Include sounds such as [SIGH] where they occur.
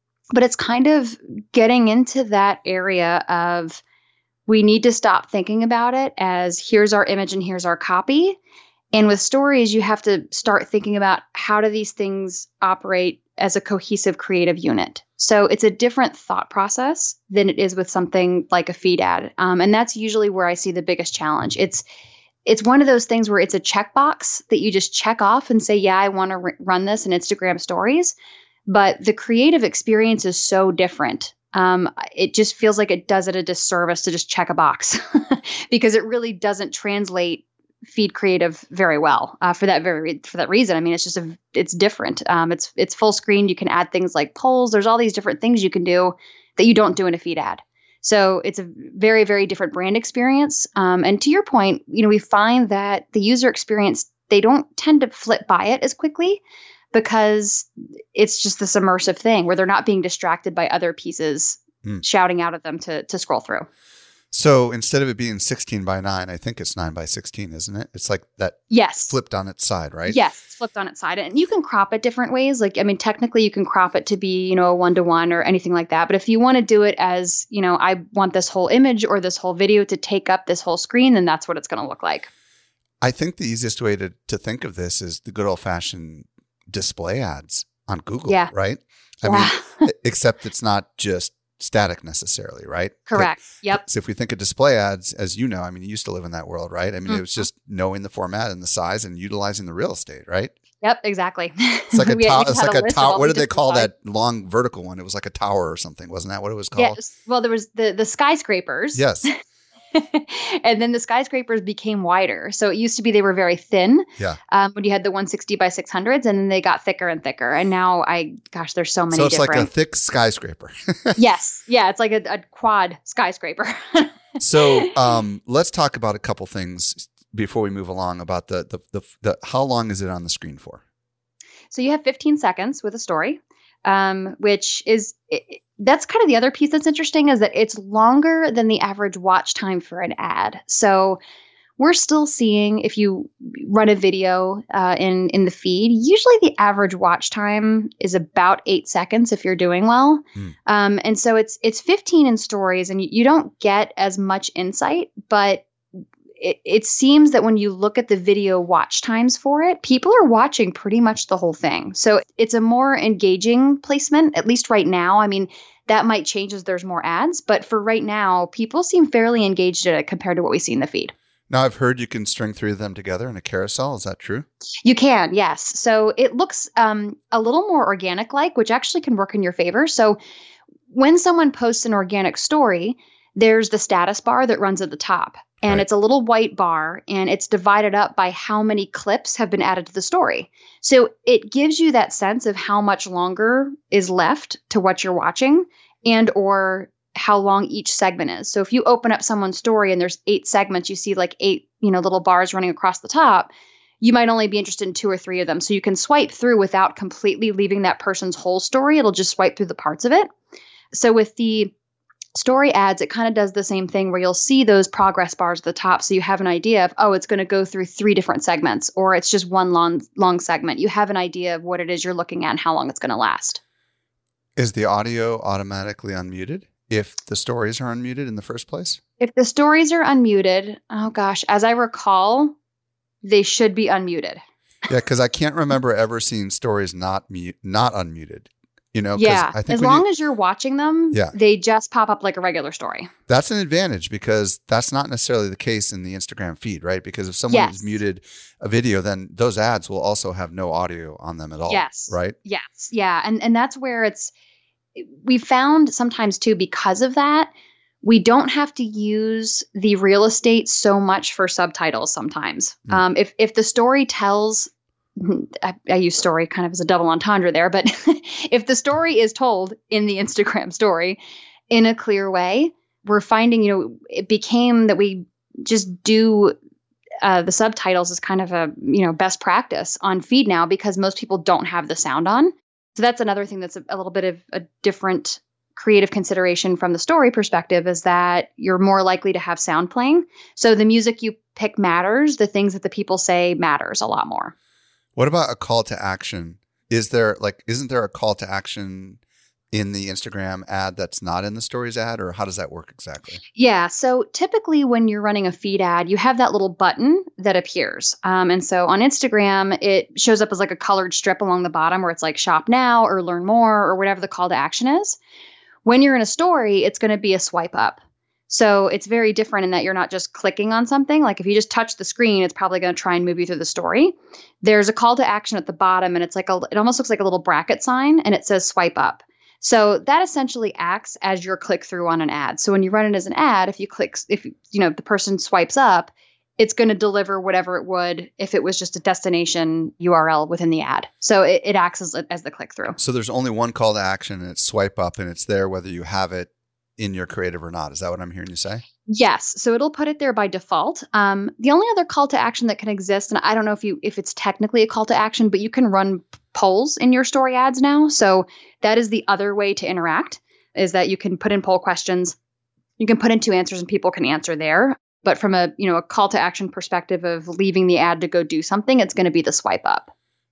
But it's kind of getting into that area of we need to stop thinking about it as here's our image and here's our copy. And with stories, you have to start thinking about how do these things operate as a cohesive creative unit. So it's a different thought process than it is with something like a feed ad, um, and that's usually where I see the biggest challenge. It's it's one of those things where it's a checkbox that you just check off and say, "Yeah, I want to r- run this in Instagram stories," but the creative experience is so different um, it just feels like it does it a disservice to just check a box [LAUGHS] because it really doesn't translate feed creative very well uh, for that very for that reason. I mean, it's just a it's different. Um, it's it's full screen. You can add things like polls. There's all these different things you can do that you don't do in a feed ad. So it's a very very different brand experience. Um, and to your point, you know, we find that the user experience they don't tend to flip by it as quickly because it's just this immersive thing where they're not being distracted by other pieces mm. shouting out at them to to scroll through. So instead of it being 16 by 9, I think it's 9 by 16, isn't it? It's like that yes. flipped on its side, right? Yes, it's flipped on its side. And you can crop it different ways. Like, I mean, technically you can crop it to be, you know, a one to one or anything like that. But if you want to do it as, you know, I want this whole image or this whole video to take up this whole screen, then that's what it's going to look like. I think the easiest way to, to think of this is the good old fashioned display ads on Google, yeah. right? I yeah. mean, [LAUGHS] except it's not just static necessarily, right? Correct. Yep. So if we think of display ads, as you know, I mean, you used to live in that world, right? I mean, it mm-hmm. was just knowing the format and the size and utilizing the real estate, right? Yep. Exactly. [LAUGHS] It's like a We- we tower. It's like a tower. What did they call that long vertical one? It was like a tower or something, wasn't that what it was called? Yes. Well, there was the the skyscrapers. Yes. [LAUGHS] [LAUGHS] and then the skyscrapers became wider. So it used to be they were very thin. Yeah. Um, when you had the 160 by 600s, and then they got thicker and thicker. And now I, gosh, there's so many So it's like a thick skyscraper. [LAUGHS] yes. Yeah. It's like a, a quad skyscraper. [LAUGHS] so um, let's talk about a couple things before we move along about the, the the the how long is it on the screen for? So you have 15 seconds with a story, um, which is it, that's kind of the other piece that's interesting is that it's longer than the average watch time for an ad. So we're still seeing if you run a video uh, in in the feed, usually the average watch time is about eight seconds if you're doing well, Hmm. um, and so it's it's 15 in stories, and you, you don't get as much insight, but it, it seems that when you look at the video watch times for it, people are watching pretty much the whole thing. So it's a more engaging placement, at least right now. I mean, that might change as there's more ads, but for right now, people seem fairly engaged in it compared to what we see in the feed. Now I've heard you can string three of them together in a carousel. Is that true? You can, yes. So it looks um, a little more organic like, which actually can work in your favor. So when someone posts an organic story, there's the status bar that runs at the top. And Right. it's a little white bar and it's divided up by how many clips have been added to the story. So it gives you that sense of how much longer is left to what you're watching and or how long each segment is. So if you open up someone's story and there's eight segments, you see like eight, you know, little bars running across the top you might only be interested in two or three of them. So you can swipe through without completely leaving that person's whole story. It'll just swipe through the parts of it. So with the story ads, it kind of does the same thing where you'll see those progress bars at the top. So you have an idea of, oh, it's going to go through three different segments, or it's just one long, long segment. You have an idea of what it is you're looking at and how long it's going to last. Is the audio automatically unmuted if the stories are unmuted in the first place? If the stories are unmuted, oh gosh, as I recall, they should be unmuted. Yeah, because I can't remember ever seeing stories not mute, not unmuted. You know, yeah. I think As long you- as you're watching them, Yeah. they just pop up like a regular story. that's an advantage because that's not necessarily the case in the Instagram feed, right? Because if someone has muted a video, then those ads will also have no audio on them at all. Yes. Right. Yes. Yeah. And and that's where it's we found sometimes too because of that we don't have to use the real estate so much for subtitles sometimes. Mm. Um, if if the story tells I, I use story kind of as a double entendre there, but [LAUGHS] if the story is told in the Instagram story in a clear way, we're finding, you know, it became that we just do uh, the subtitles as kind of a you know best practice on feed now because most people don't have the sound on. So that's another thing that's a, a little bit of a different creative consideration from the story perspective is that you're more likely to have sound playing. So the music you pick matters. The things that the people say matters a lot more. What about a call to action? Is there like isn't there a call to action in the Instagram ad that's not in the stories ad, or how does that work exactly? Yeah. So typically, when you're running a feed ad, you have that little button that appears. Um, and so on Instagram, it shows up as like a colored strip along the bottom where it's like shop now or learn more or whatever the call to action is. When you're in a story, it's going to be a swipe up. So it's very different in that you're not just clicking on something. Like if you just touch the screen, it's probably going to try and move you through the story. There's a call to action at the bottom, and it's like a, it almost looks like a little bracket sign, and it says swipe up. So that essentially acts as your click through on an ad. So when you run it as an ad, if you click, if you know the person swipes up, it's going to deliver whatever it would if it was just a destination URL within the ad. So it, it acts as, as the click through. So there's only one call to action, and it's swipe up, and it's there whether you have it in your creative or not. Is that what I'm hearing you say? Yes, so it'll put it there by default. Um, the only other call to action that can exist, and I don't know if you if it's technically a call to action, but you can run polls in your story ads now. So that is the other way to interact. Is that you can put in poll questions, you can put in two answers, and people can answer there. But from a you know a call to action perspective of leaving the ad to go do something, it's going to be the swipe up.